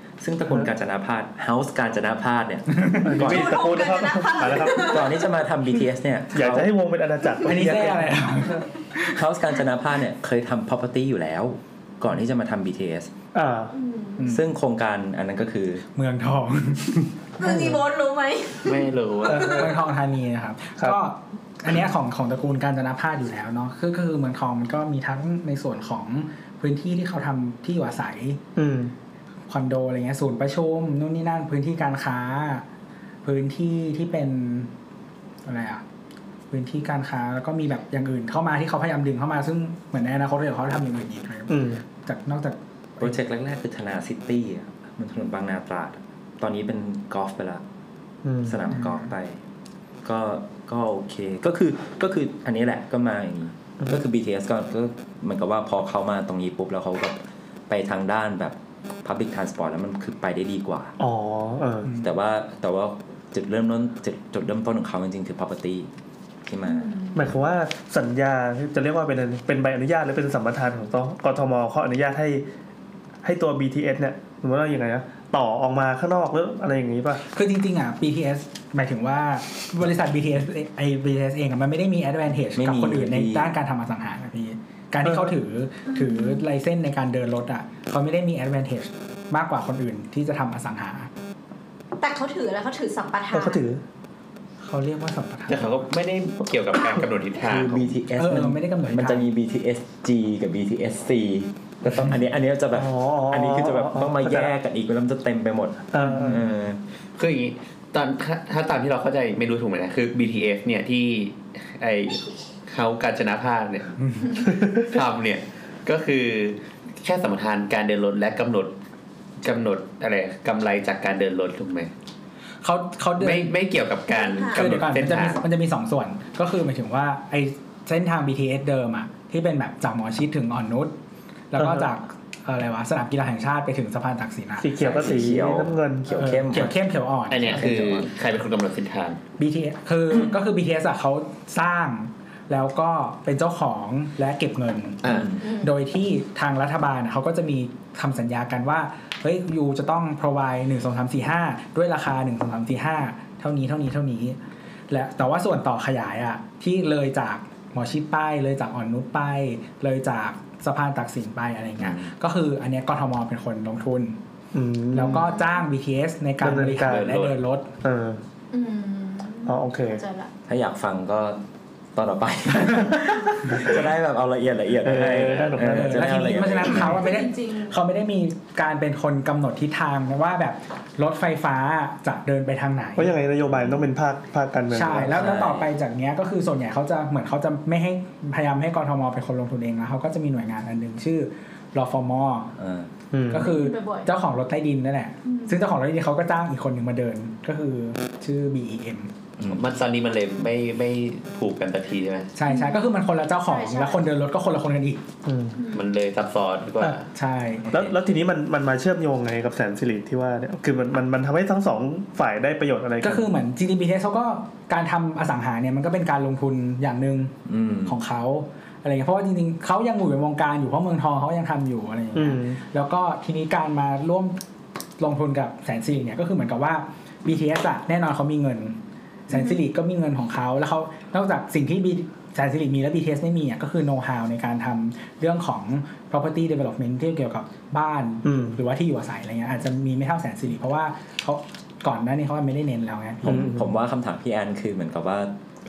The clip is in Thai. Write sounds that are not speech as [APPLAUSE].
ซึ่งตระกูลกาญจนาพาส House กาญจนาพาสเนี่ย ก่อน ไม่ ตะกูลนะครับ ไม่ได้ เอาละครับ ก่อนที่จะมาทำ BTS เนี่ย [LAUGHS] อยากจะ เขา ให้วงเป็นอาณาจักร อันนี้ เรียกเป็เซ่น อะไรอะ House กาญจนาพาสเนี่ยเคยทำ property อยู่แล้ว ก่อนที่จะมาทำ BTS อ่า อืม ซึ่งโครงการอันนั้นก็คือ เมืองทอง มึงอีโบสรู้ไหม ไม่รู้อะ เมืองทองธานีนะครับ ครับ ก็อันเนี้ยของของตระกูลการจนาพาสอยู่แล้วเนาะคือก็คือเมืองทองมันก็มีทั้งในส่วนของพื้นที่ที่เขาทำที่อยู่อาศัย อืม คอนโดอะไรเงี้ยศูนย์ประชุมนู่นนี่นั่นพื้นที่การค้า พื้นที่ที่เป็นอะไรอ่ะพื้นที่การค้าแล้วก็มีแบบอย่างอื่นเข้ามาที่เขาพยายามดึงเข้ามาซึ่งเหมือนในอนาคตเดี๋ยวเขาจะทำอย่างอื่นอีกนะครับ อืม จากนอกจาก โปรเจกต์แรกๆคือธนาซิตี้อ่ะมันถนนบางนาตราดอะตอนนี้เป็นกอล์ฟไปละ อืม สนามกอล์ฟไป ก็ก็โอเค ก็คือก็คืออันนี้แหละก็มาอย่างนี้ อืม ก็คือ BTS ก็ก็เหมือนกับว่าพอเขามาตรงนี้ปุ๊บ แล้วเขาก็ไปทางด้านแบบ Public Transport แล้วมันคือไปได้ดีกว่า อ๋อเออ ม แต่ว่าแต่ว่าจุดเริ่มต้นจุดจุดเริ่มต้นของเขาจริงๆคือ property ที่มา หมายความว่าสัญญาจะเรียกว่าเป็นเป็นใบอนุญาตหรือเป็นสัมปทานของตกทมเขาอนุญาตให้ ให้ตัว BTS เนี่ยสมมติว่าอย่างไรนะต่อออกมาข้างนอกหรืออะไรอย่างนี้ป่ะ คือจริงๆอ่ะ BTS หมายถึงว่าบริษัท BTS เองไอ BTS เองอ่ะมันไม่ได้มี advantage ไม่มี กับคนอื่นใน ไม่มี ด้านการทำอสังหานะพี่ การที่ เออ เขาถือถือไลเซนส์ในการเดินรถอ่ะเขาไม่ได้มี advantage มากกว่าคนอื่นที่จะทำอสังหา แต่เขาถือแล้วเขาถือสัมปทาน แต่เขาถือ เขาเรียกว่าสัมปทาน แต่เขาก็ไม่ได้เกี่ยวกับการกำหนดทิศทาง คืขออง BTS เออไม่ได้กำหนด มันจะ ทาง มี BTS G กับ BTS C ก็ต้องอันนี้อันนี้จะแบบ อ๋ออ๋ออั อันนี้คือจะแบบต้องมา เข้าใจ แย ละ กกันอีกแล้วมันจะเต็มไปหมด เออเอ เอ อ อ คืออย่างนี้ตอนถ้าถ้าตามที่เราเข้าใจไม่รู้ถูกไหมนะคือ BTS เนี่ยที่ไอเขาการจนาภาพ [LAUGHS] เนี่ย ทำเนี่ยก็คือแค่สมรทานการเดินรถและกำหนดกำหนดอะไรกำไรจากการเดินรถถูกไหม เขาเขาเดิน ไม่ไม่เกี่ยวกับการ คือก ำหน เดี๋ย ด วก่เส้นอนมันจะ ทา มี ง มันจะมีสองส่วนก็คือหมายถึงว่าไอเส้นทาง BTS เดิมอ่ะที่เป็นแบบจากหมอชิดถึงอ่อนนุชแล้วก็จากอะไรวะสนามกีฬาแห่งชาติไปถึงสะพานตักสินนะ สีเขียวก็สีน้ำเงิน เขียวเข้ม เขียวเข้มเขียวอ่อน อันเนี้ยคือใครเป็นคนกำหนดเส้นทาง BTS คือ ก็คือ BTS อะเขาสร้าง แล้วก็เป็นเจ้าของและเก็บเงิน อ่า โดยที่ทางรัฐบาลเขาก็จะมีทำสัญญากันว่า เฮ้ยยูจะต้อง provide 1 2 3 4 5 ด้วยราคา 1 2 3 4 5 เท่านี้เท่านี้เท่านี้ และแต่ว่าส่วนต่อขยายอะที่เลยจากหมอชิดไปเลยจากอ่อนนุชไป เลยจากสะพานตักสินไปอะไรเงี้ยก็คืออันเนี้ยกทมเป็นคนลงทุน อืม แล้วก็จ้าง BTS ในการบริหารและเดินรถ เออ อืม อ๋อโอเค เข้าใจละ ถ้าอยากฟังก็ตอนต่อไป [LAUGHS] จะได้แบบเอาละเอียดละเอียด เออ ให้ ได้หรอกนะ เออจะ แล้ ได้ วทีนี้เพเอาละเอียดราะฉะนั้นเขาอะไม่ได้ จริง เขาไม่ได้มีการเป็นคนกำหนดทิศทางนะว่าแบบรถไฟฟ้าจะเดินไปทางไหน เพราะยังไงนโยบายมันต้องเป็นภาคภาคการเมือง ใช่แล้วแล้วต่อไปจากเนี้ยก็คือส่วนใหญ่เขาจะเหมือนเขาจะไม่ให้พยายามให้กรทมเป็นคนลงทุนเองแล้วเขาก็จะมีหน่วยงานอันหนึ่งชื่อรอฟม เออ อืม ก็คือ ๆบ่อย เจ้าของรถใต้ดินนั่นแหละ อืม ซึ่งเจ้าของรถใต้ดินเขาก็จ้างอีกคนหนึ่งมาเดินก็คือชื่อ BEM มันตอนนี้มันเลยไม่ไม่ผูกกันสักทีใช่ไหม ใช่ใช่ก็คือมันคนละเจ้าของ ใช่ใช่ แล้วคนเดินรถก็คนละคนกันอีก อืม มันเลยซับซ้อนกว่า ใช่ แล้วแล้วทีนี้มันมันมาเชื่อมโยงไงกับแสนสิริที่ว่าเนี่ยคือมันมันมันทำให้ทั้งสองฝ่ายได้ประโยชน์อะไรน ก็คือเหมือน GDPTS เขาก็การทำอสังหาเนี่ยมันก็เป็นการลงทุนอย่างหนึ่ง อืม ของเขาอะไรเงี้ยเพราะว่าจริงๆเขายังอยู่ในวงการอยู่เพราะเมืองทองเขายังทำอยู่อะไรอย่าง อื เงี้ย ม แล้วก็ทีนี้การมาร่วมลงทุนกับแสนสิริเนี่ยก็คือเหมือนกับว่า BTS อะแน่นอนเขามีเงิน แสนสิริก็มีเงินของเขาแล้วเขานอกจากสิ่งที่ B- แสนสิริมีและ BTS ไม่มีอะก็คือ know how ในการทำเรื่องของ property development ที่เกี่ยวกับบ้าน อืม หรือว่าที่อยู่อาศัยอะไรเงี้ยอาจจะมีไม่เท่าแสนสิริเพราะว่าเขาก่อนหน้านี้เขาไม่ได้เน้นแล้วไง ผม อืม ผมว่าคำถามพี่แอนคือเหมือนกับว่า